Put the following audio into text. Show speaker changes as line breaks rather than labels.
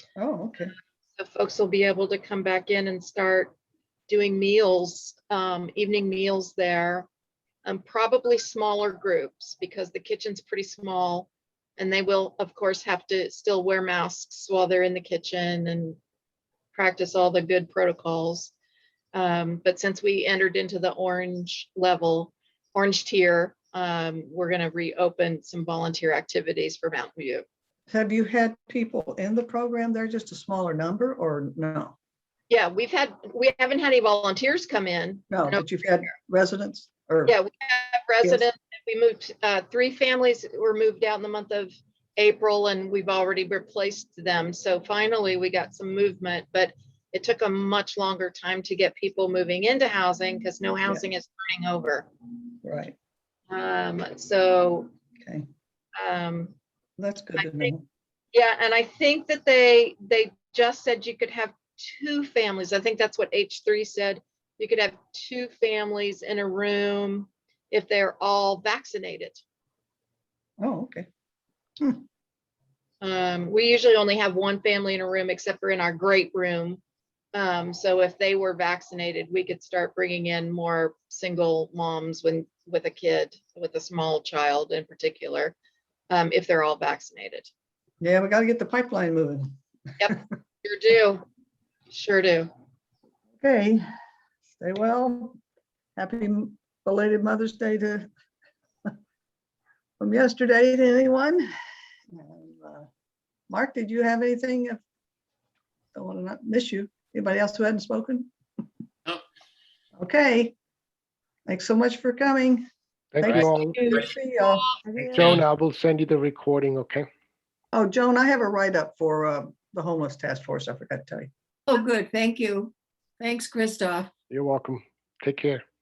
Oh, okay.
So folks will be able to come back in and start doing meals, um, evening meals there. Um, probably smaller groups because the kitchen's pretty small. And they will, of course, have to still wear masks while they're in the kitchen and practice all the good protocols. Um, but since we entered into the orange level, orange tier, um, we're gonna reopen some volunteer activities for Mountain View.
Have you had people in the program there, just a smaller number or no?
Yeah, we've had, we haven't had any volunteers come in,
No,
No.
but you've had residents or?
Yeah, we have residents, we moved, uh, three families were moved out in the month of April and we've already replaced them. So finally, we got some movement, but it took a much longer time to get people moving into housing because no housing is turning over.
Right,
Um, so,
okay.
um,
That's good
I
to
think-
know.
yeah, and I think that they, they just said you could have two families. I think that's what H three said. You could have two families in a room if they're all vaccinated.
Oh, okay.
Um, we usually only have one family in a room except for in our great room. Um, so if they were vaccinated, we could start bringing in more single moms when, with a kid, with a small child in particular, um, if they're all vaccinated.
Yeah, we gotta get the pipeline moving.
Sure do. Sure do.
Okay, stay well. Happy m- belated Mother's Day to from yesterday to anyone. And, uh, Mark, did you have anything? Don't want to not miss you. Anybody else who hadn't spoken?
No.
Okay. Thanks so much for coming.
Thank
Thanks.
you all.
Good to See y'all.
Joan, I will send you the recording, okay?
Oh, Joan, I have a write-up for uh, the homeless task force. I forgot to tell you.
Oh, good. Thank you. Thanks, Christoph.
You're welcome. Take care.